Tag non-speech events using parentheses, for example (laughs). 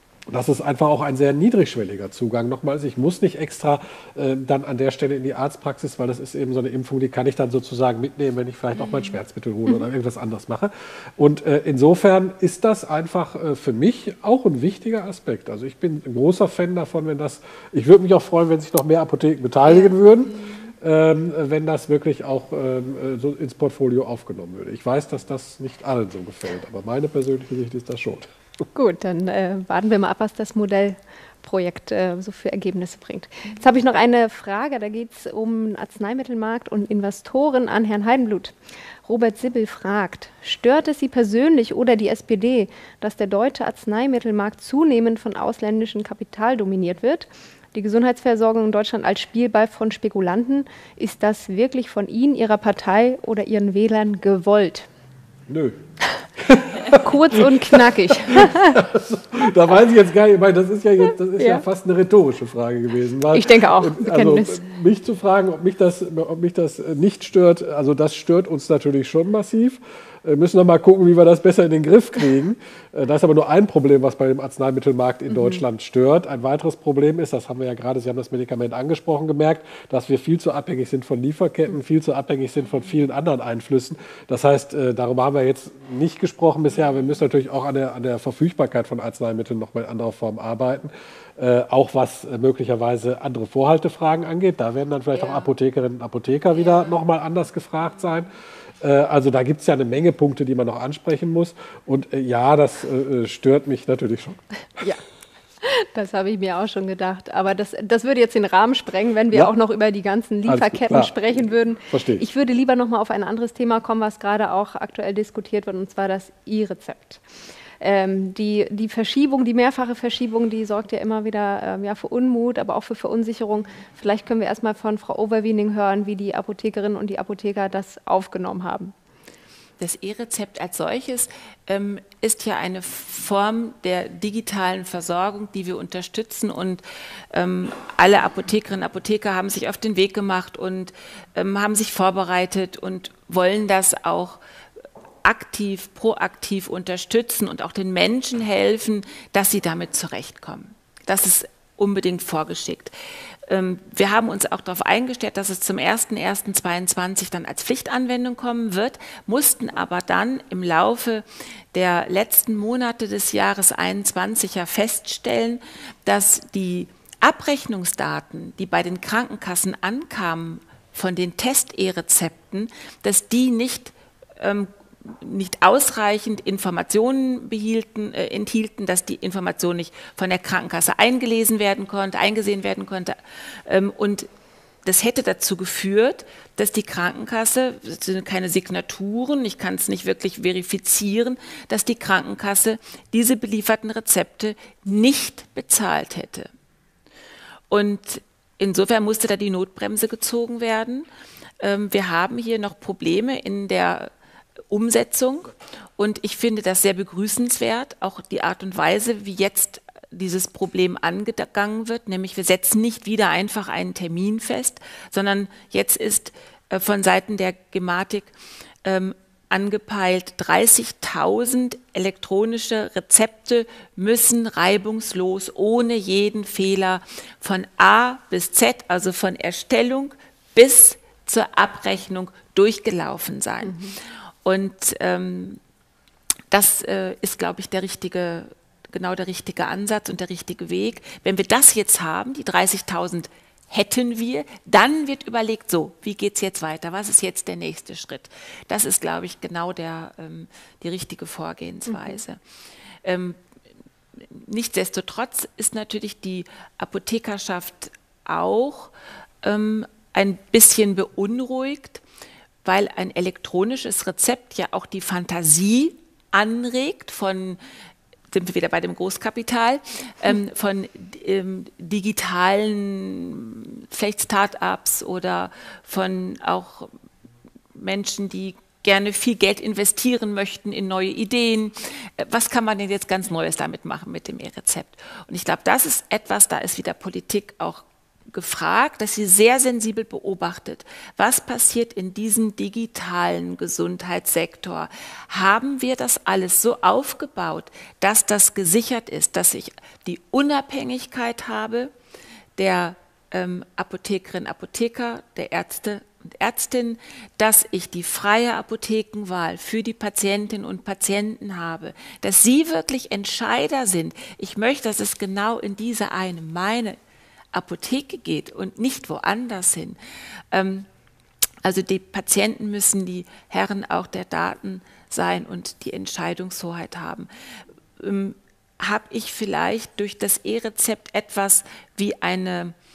das ist einfach auch ein sehr niedrigschwelliger Zugang. Nochmals, ich muss nicht extra äh, dann an der Stelle in die Arztpraxis, weil das ist eben so eine Impfung, die kann ich dann sozusagen mitnehmen, wenn ich vielleicht auch mein mhm. Schmerzmittel hole oder irgendwas anderes mache. Und äh, insofern ist das einfach äh, für mich auch ein wichtiger Aspekt. Also ich bin ein großer Fan davon, wenn das, ich würde mich auch freuen, wenn sich noch mehr Apotheken beteiligen würden. Ähm, wenn das wirklich auch ähm, äh, so ins Portfolio aufgenommen würde. Ich weiß, dass das nicht allen so gefällt, aber meine persönliche Sicht ist das schon. Gut, dann äh, warten wir mal ab, was das Modellprojekt äh, so für Ergebnisse bringt. Jetzt habe ich noch eine Frage, da geht es um Arzneimittelmarkt und Investoren an Herrn Heidenblut. Robert Sibbel fragt, stört es Sie persönlich oder die SPD, dass der deutsche Arzneimittelmarkt zunehmend von ausländischem Kapital dominiert wird? Die Gesundheitsversorgung in Deutschland als Spielball von Spekulanten, ist das wirklich von Ihnen, Ihrer Partei oder Ihren Wählern gewollt? Nö. (laughs) Kurz und knackig. (laughs) da weiß ich jetzt gar nicht, das ist ja, jetzt, das ist ja. ja fast eine rhettorische Frage gewesen. Weil, ich denke auch. Also, mich zu fragen, ob mich, das, ob mich das nicht stört, also das stört uns natürlich schon massiv. Wir äh, müssen noch mal gucken, wie wir das besser in den Griff kriegen. Äh, da ist aber nur ein Problem, was bei dem Arzneimittelmarkt in mhm. Deutschland stört. Ein weiteres Problem ist, das haben wir ja gerade, Sie haben das Medikament angesprochen, gemerkt, dass wir viel zu abhängig sind von Lieferketten, viel zu abhängig sind von vielen anderen Einflüssen. Das heißt, äh, darüber haben wir jetzt nicht gesprochen bisher, aber wir müssen natürlich auch an der, an der Verfügbarkeit von Arzneimitteln noch mal in anderer Form arbeiten. Äh, auch was möglicherweise andere Vorhaltefragen angeht. Da werden dann vielleicht ja. auch Apothekerinnen und Apotheker wieder ja. nochmal anders gefragt sein. Äh, also da gibt es ja eine Menge Punkte, die man noch ansprechen muss. Und äh, ja, das äh, stört mich natürlich schon. Ja. Das habe ich mir auch schon gedacht. Aber das, das würde jetzt den Rahmen sprengen, wenn wir ja. auch noch über die ganzen Lieferketten sprechen würden. Verstehe. Ich würde lieber noch mal auf ein anderes Thema kommen, was gerade auch aktuell diskutiert wird, und zwar das E-Rezept. Ähm, die, die Verschiebung, die mehrfache Verschiebung, die sorgt ja immer wieder ähm, ja, für Unmut, aber auch für Verunsicherung. Vielleicht können wir erstmal von Frau Overwiening hören, wie die Apothekerinnen und die Apotheker das aufgenommen haben. Das E-Rezept als solches ähm, ist ja eine Form der digitalen Versorgung, die wir unterstützen. Und ähm, alle Apothekerinnen und Apotheker haben sich auf den Weg gemacht und ähm, haben sich vorbereitet und wollen das auch aktiv, proaktiv unterstützen und auch den Menschen helfen, dass sie damit zurechtkommen. Das ist unbedingt vorgeschickt. Ähm, wir haben uns auch darauf eingestellt, dass es zum 01.01.2022 dann als Pflichtanwendung kommen wird, mussten aber dann im Laufe der letzten Monate des Jahres 21 ja feststellen, dass die Abrechnungsdaten, die bei den Krankenkassen ankamen von den Test-E-Rezepten, dass die nicht ähm, nicht ausreichend Informationen behielten, äh, enthielten, dass die Information nicht von der Krankenkasse eingelesen werden konnte, eingesehen werden konnte. Ähm, und das hätte dazu geführt, dass die Krankenkasse, das sind keine Signaturen, ich kann es nicht wirklich verifizieren, dass die Krankenkasse diese belieferten Rezepte nicht bezahlt hätte. Und insofern musste da die Notbremse gezogen werden. Ähm, wir haben hier noch Probleme in der Umsetzung. Und ich finde das sehr begrüßenswert, auch die Art und Weise, wie jetzt dieses Problem angegangen wird, nämlich wir setzen nicht wieder einfach einen Termin fest, sondern jetzt ist äh, von Seiten der Gematik ähm, angepeilt, 30.000 elektronische Rezepte müssen reibungslos ohne jeden Fehler von A bis Z, also von Erstellung bis zur Abrechnung durchgelaufen sein. Mhm. Und ähm, das äh, ist, glaube ich, der richtige, genau der richtige Ansatz und der richtige Weg. Wenn wir das jetzt haben, die 30.000 hätten wir, dann wird überlegt, so, wie geht es jetzt weiter? Was ist jetzt der nächste Schritt? Das ist, glaube ich, genau der, ähm, die richtige Vorgehensweise. Mhm. Ähm, nichtsdestotrotz ist natürlich die Apothekerschaft auch ähm, ein bisschen beunruhigt, weil ein elektronisches Rezept ja auch die Fantasie anregt von sind wir wieder bei dem Großkapital, ähm, von ähm, digitalen, vielleicht Start-ups oder von auch Menschen, die gerne viel Geld investieren möchten in neue Ideen. Äh, was kann man denn jetzt ganz Neues damit machen mit dem E-Rezept? Und ich glaube, das ist etwas, da ist wieder Politik auch gefragt, dass sie sehr sensibel beobachtet, was passiert in diesem digitalen Gesundheitssektor. Haben wir das alles so aufgebaut, dass das gesichert ist, dass ich die Unabhängigkeit habe der ähm, Apothekerinnen, Apotheker, der Ärzte und Ärztinnen, dass ich die freie Apothekenwahl für die Patientinnen und Patienten habe, dass sie wirklich Entscheider sind. Ich möchte, dass es genau in diese eine, meine Apotheke geht und nicht woanders hin. Ähm, also die Patienten müssen die Herren auch der Daten sein und die Entscheidungshoheit haben. Ähm, Habe ich vielleicht durch das E-Rezept etwas wie eine,